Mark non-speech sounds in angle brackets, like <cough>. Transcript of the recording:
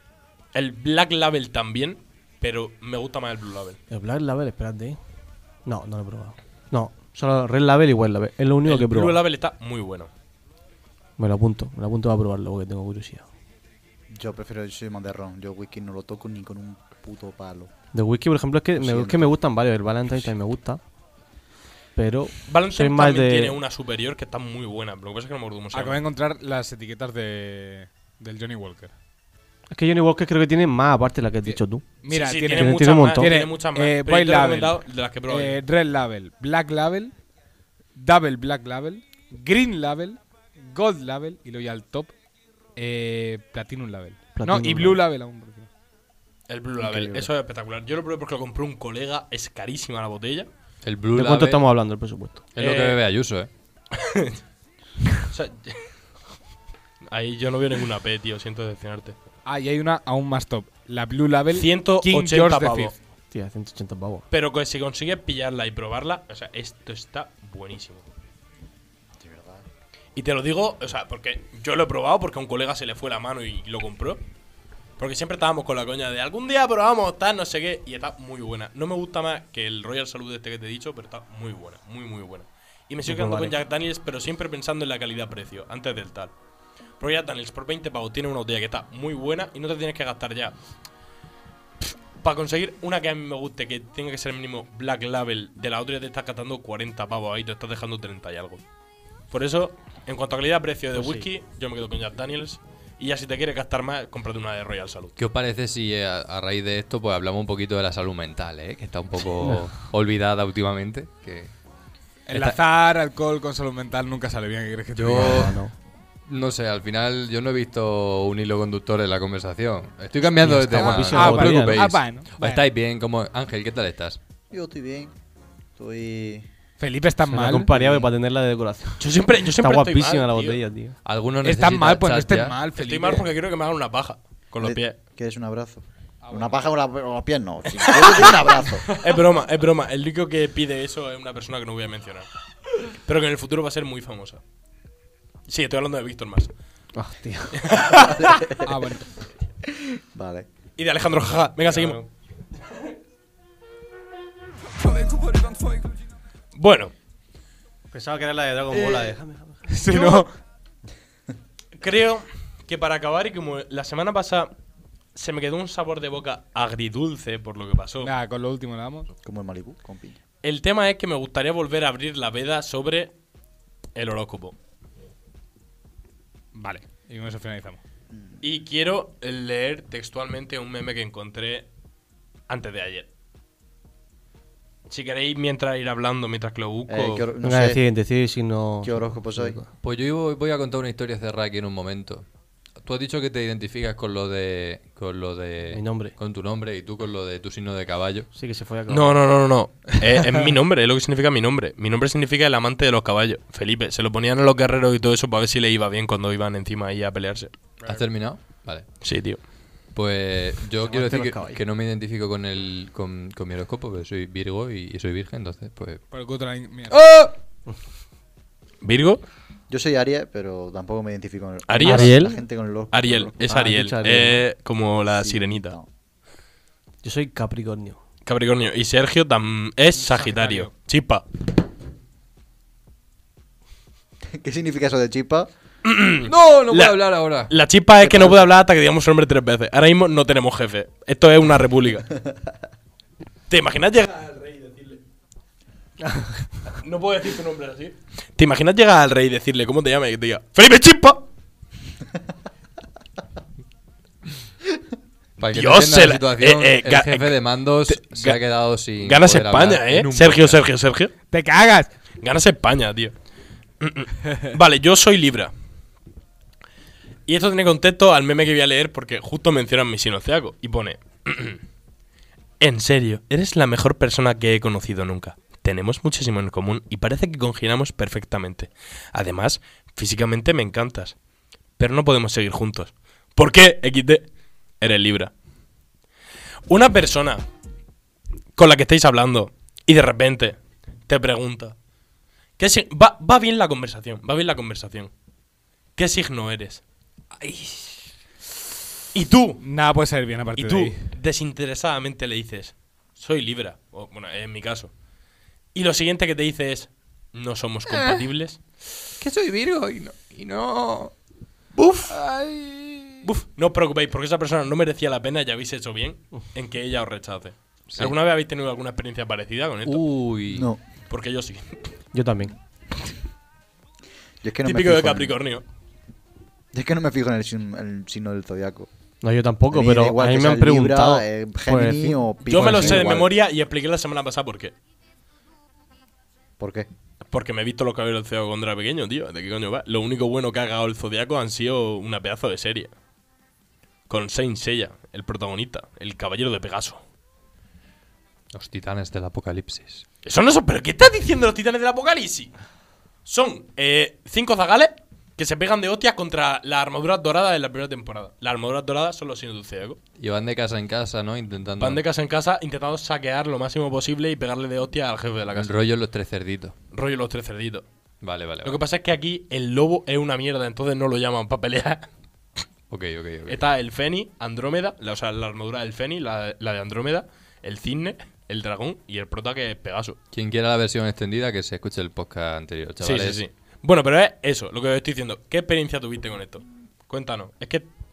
El Black Label también, pero me gusta más el Blue Label. El Black Label, espérate. No, no lo he probado. No, solo Red Label y White Label. Es lo único el que he Blue probado. Label está muy bueno. Me lo apunto, me lo apunto para probarlo porque tengo curiosidad. Yo prefiero, yo soy más de ron. Yo whisky no lo toco ni con un puto palo. De whisky, por ejemplo, es que, me, es siento. que me gustan varios. El Valentine también me gusta. Pero soy Valentine más también de. tiene una superior que está muy buena. Lo que pasa es que no me acuerdo cómo se Acabo de llama. encontrar las etiquetas de, del Johnny Walker. Es que Johnny Walker creo que tiene más aparte de la que has dicho tú. Mira, Sí, sí, tiene, tiene muchas un más, montón. Tiene, Tiene, muchas más. eh, pero yo te he White recomendado Label. de las que he probado eh, yo. Red Label, Black Label, Double Black Label, Green Label, Gold Label y luego ya al top, eh, Platinum Label. Platinum no, y Blue Label. Label aún. porque- El Blue Label. Eso es espectacular. Yo lo probé porque lo compró un colega. Es carísima la botella. El Blue ¿De Label cuánto estamos hablando del presupuesto? es lo que Eh, bebe Ayuso, ¿eh? O sea, <laughs> ahí yo no veo ninguna P, tío. Siento decepcionarte. Ah, y hay una aún más top, la Blue Label, King 180 George V. pavos. Tía, 180 pavos. Pero que si consigues pillarla y probarla, o sea, esto está buenísimo. De verdad. Y te lo digo, o sea, porque yo lo he probado porque a un colega se le fue la mano y lo compró. Porque siempre estábamos con la coña de algún día probamos, tal, no sé qué, y está muy buena. No me gusta más que el Royal Salud este que te he dicho, pero está muy buena, muy, muy buena. Y me sigo quedando con Jack Daniels, pero siempre pensando en la calidad-precio, antes del tal. Porque Jack Daniels por 20 pavos tiene una botella que está muy buena y no te tienes que gastar ya para conseguir una que a mí me guste, que tenga que ser el mínimo Black Label, de la otra ya te estás catando 40 pavos ahí, te estás dejando 30 y algo. Por eso, en cuanto a calidad-precio Pues de whisky, yo me quedo con Jack Daniels. Y ya si te quieres gastar más, cómprate una de Royal Salud. ¿Qué os parece si eh, a, a raíz de esto pues hablamos un poquito de la salud mental, eh? Que está un poco <laughs> olvidada últimamente. Que Enlazar alcohol con salud mental nunca sale bien, ¿qué crees que te yo diga? no sé, al final yo no he visto un hilo conductor en la conversación. Estoy cambiando de está tema. guapísimo, no os guapísimo. preocupéis. Ah, bueno, bueno. Estáis bien, como Ángel, ¿qué tal estás? Yo estoy bien. Estoy. Felipe está Me la mal. compraría para tenerla de decoración. Yo siempre, yo Está siempre estoy guapísima mal, la tío. botella, tío. Algunos Estás necesitan mal, pues no chat estés ya. mal, Felipe. Estoy mal porque quiero que me hagan una paja con los pies. Ah, Que es un abrazo. Una paja con, la- con los pies, no. chico. Yo te doy <laughs> un abrazo. Es broma, es broma. El único que pide eso es una persona que no voy a mencionar. Pero que en el futuro va a ser muy famosa. Sí, estoy hablando de Víctor Más. Ah, tío. <laughs> <laughs> Ah, bueno. Vale. Y de Alejandro Jaja. Venga, seguimos. Bueno, Pensaba que era la de Dragon Ball. la de- Déjame, déjame. Si no, creo que para acabar, y como la semana pasada se me quedó un sabor de boca agridulce por lo que pasó, nada, con lo último le damos. Como el Malibu, con piña. el tema es que me gustaría volver a abrir la veda sobre el horóscopo. Vale, y con eso finalizamos. Y quiero leer textualmente un meme que encontré antes de ayer. Si queréis, mientras ir hablando, mientras que lo busco. Eh, ¿qué, hor- no Venga, sé decir, decir si no. qué horóscopo soy. Pues yo iba- voy a contar una historia cerrada aquí en un momento. Tú has dicho que te identificas con lo de. con lo de. Mi nombre. Con tu nombre y tú con lo de tu signo de caballo. Sí, que se fue a acabar. No, no, no, no. no. <laughs> Eh, es mi nombre, es lo que significa mi nombre. Mi nombre significa el amante de los caballos. Felipe, se lo ponían a los guerreros y todo eso para ver si le iba bien cuando iban encima ahí a pelearse. ¿Has terminado? Vale. Sí, tío. Pues yo quiero decir los que, caballos. que no me identifico con el con, con mi horóscopo, pero soy Virgo y, y soy virgen, entonces pues Por el culo de la in- mierda. Virgo, Yo soy Aries, pero tampoco me identifico con el. ¿Aries? ¿Ariel? La gente con el horóscopo. Ariel, es Ah, has Ariel. dicho Ariel. eh, como la sirenita. No. <laughs> Yo soy Capricornio. Capricornio. Y Sergio tam- es Sagitario. Sagitario. Chispa. ¿Qué significa eso de chispa? ¡No! ¡No La- puedo hablar ahora! La chispa es que no puede hablar hasta que digamos su nombre tres veces. Ahora mismo no tenemos jefe. Esto es una <laughs> república. ¿Te imaginas llegar al rey y decirle? <laughs> No puedo decir tu nombre así. ¿Te imaginas llegar al rey y decirle cómo te llamas y que te diga ¡Felipe Chispa! Para que Dios, te entiendas se la- la situación, eh, eh, el ga- jefe de mandos te- se ha ga- quedado sin. Ganas poder hablar España, ¿eh? en un Sergio, podcast. Sergio, Sergio. ¡Te cagas! Ganas España, tío. Mm, <laughs> mm. vale, yo soy Libra. Y esto tiene contexto al meme que voy a leer porque justo mencionan mi signo zodiaco y pone En serio, eres la mejor persona que he conocido nunca. Tenemos muchísimo en común y parece que congeniamos perfectamente. Además, físicamente me encantas. Pero no podemos seguir juntos. ¿Por qué, XD? Eres Libra. Una persona con la que estáis hablando y de repente te pregunta, ¿qué sig- va, va bien la conversación, va bien la conversación. ¿Qué signo eres? Ay. Y tú, Nada puede ser bien Pues aparte y de tú ahí. desinteresadamente le dices, soy Libra, o, bueno, en mi caso. Y lo siguiente que te dice es, no somos compatibles. Que soy Virgo y no. Y no... Buf, Ay. buf, no os preocupéis, porque esa persona no merecía la pena y habéis hecho bien en que ella os rechace. Sí. ¿Alguna vez habéis tenido alguna experiencia parecida con esto? Uy. Uh. No. Porque yo sí. Yo también. Yo es que no Típico me de fijo en- Capricornio. yo es que no me fijo en el, sin- el signo del zodiaco. No, yo A tampoco, mí me da pero igual a mí que me han sea Libra, preguntado. pues, eh, por Géminis decir- o Yo Piscis, me lo me da sé de igual. memoria y expliqué la semana pasada por qué. ¿Por qué? Porque me he visto los cabellos del Zodiaco cuando era pequeño, tío. ¿De qué coño va? Lo único bueno que ha cagado el Zodiaco han sido una pedazo de serie. Con Saint Seiya, el protagonista, el caballero de Pegaso. Los titanes del apocalipsis. Eso no son. ¿Pero qué estás diciendo los titanes del apocalipsis? Son eh, cinco zagales que se pegan de hostias contra las armaduras doradas de la primera temporada. Las armaduras doradas son los signos del Zodiaco. Y van de casa en casa, ¿no? Intentando. Van de casa en casa intentando saquear lo máximo posible y pegarle de hostias al jefe de la casa. Rollo los tres cerditos. Rollo los tres cerditos. Vale, vale. Lo vale. que pasa es que aquí el lobo es una mierda, entonces no lo llaman para pelear. Ok, ok, ok. Está el Feni, Andrómeda, la, o sea, la armadura del Feni, la, la de Andrómeda, el cisne, el dragón y el prota que es Pegaso. Quien quiera la versión extendida, que se escuche el podcast anterior, Sí, chavales. sí, sí. Bueno, pero es eso, lo que os estoy diciendo. ¿Qué experiencia tuviste con esto? Cuéntanos. Es que